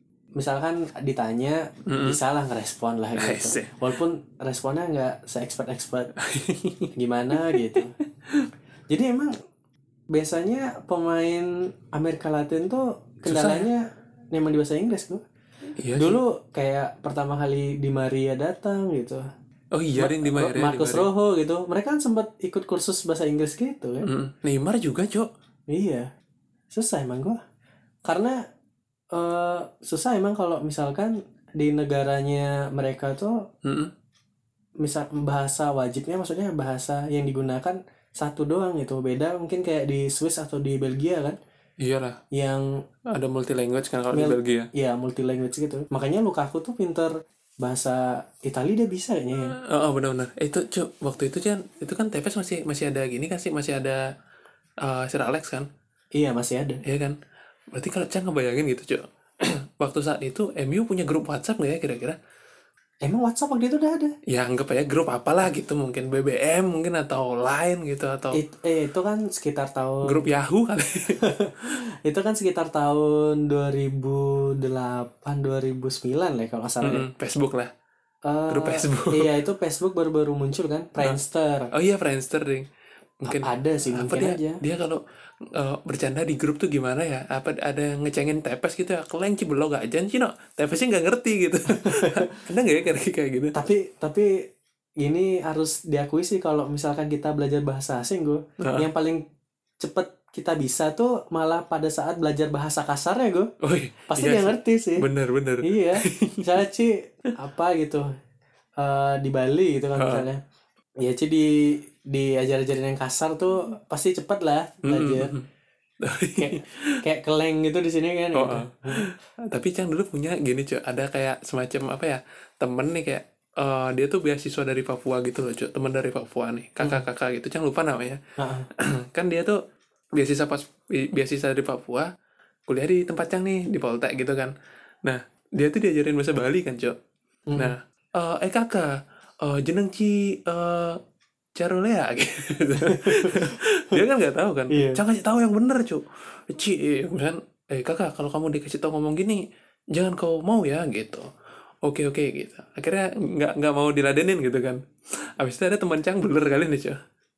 misalkan ditanya bisa lah ngerespon lah gitu Asik. walaupun responnya nggak se expert expert gimana gitu jadi emang biasanya pemain Amerika Latin tuh Susah ya? kendalanya memang di bahasa Inggris tuh Iya. sih. dulu kayak pertama kali di Maria datang gitu Oh iya, ada yang di Ro- Mayer, ada yang di Marcos Mayer. Rojo gitu. Mereka kan sempat ikut kursus bahasa Inggris gitu kan. Mm-mm. Neymar juga, Cok. Iya. Susah emang gua. Karena eh susah emang kalau misalkan di negaranya mereka tuh Mm-mm. misal bahasa wajibnya maksudnya bahasa yang digunakan satu doang gitu. Beda mungkin kayak di Swiss atau di Belgia kan Iyalah, yang ada multi language kan kalau di Mil- Belgia. ya multilanguage gitu. Makanya Lukaku tuh pinter bahasa Italia dia bisa kayaknya. ya. Oh, oh, benar-benar. Eh, itu cu, waktu itu kan itu kan Tevez masih masih ada gini kan sih masih ada eh Sir Alex kan, Iya, masih ada. ya kan. Berarti kalau Cang ngebayangin gitu cu, waktu saat itu MU punya grup WhatsApp nggak ya kira-kira? Emang WhatsApp waktu itu udah ada. Ya anggap aja grup apalah gitu mungkin BBM mungkin atau lain gitu atau It- eh, itu kan sekitar tahun grup Yahoo kali. itu kan sekitar tahun 2008 2009 lah ya, kalau nggak salah ya. Mm-mm, Facebook lah. Eh, grup Facebook. iya itu Facebook baru-baru muncul kan Friendster Oh iya Friendster ding. Mungkin ada sih apa dia mungkin aja dia kalau eh, bercanda di grup tuh gimana ya apa ada yang ngecengin tepes gitu ya keleng cibelo gak janji no tepesnya nggak ngerti gitu ada nggak ya kayak kayak gitu tapi tapi ini harus diakui sih kalau misalkan kita belajar bahasa asing gue Heeh. yang paling cepet kita bisa tuh malah pada saat belajar bahasa kasarnya gue Oi, pasti iya dia sih. ngerti sih bener bener iya misalnya Ci apa gitu eh, di Bali gitu kan Heeh. misalnya ya Ci di diajar-ajarin yang kasar tuh pasti cepat lah belajar hmm, kayak kayak keleng gitu di sini kan Oh, gitu. oh. tapi Cang dulu punya gini cuy ada kayak semacam apa ya temen nih kayak eh, dia tuh beasiswa dari Papua gitu loh cuy temen dari Papua Hmm. nih kakak-kakak gitu Cang lupa namanya Heeh. kan dia tuh beasiswa pas beasiswa dari Papua kuliah di tempat Cang nih di Poltek gitu kan nah dia tuh diajarin bahasa Bali kan cuy Hmm. nah eh eh kakak eh, jeneng Ci eh Carolea gitu. dia kan nggak tahu kan Iya. Cang kasih tahu yang bener cuy Ci kemudian eh kakak kalau kamu dikasih tahu ngomong gini jangan kau mau ya gitu oke oke gitu akhirnya nggak nggak mau diladenin gitu kan abis itu ada teman cang beler kali nih cuy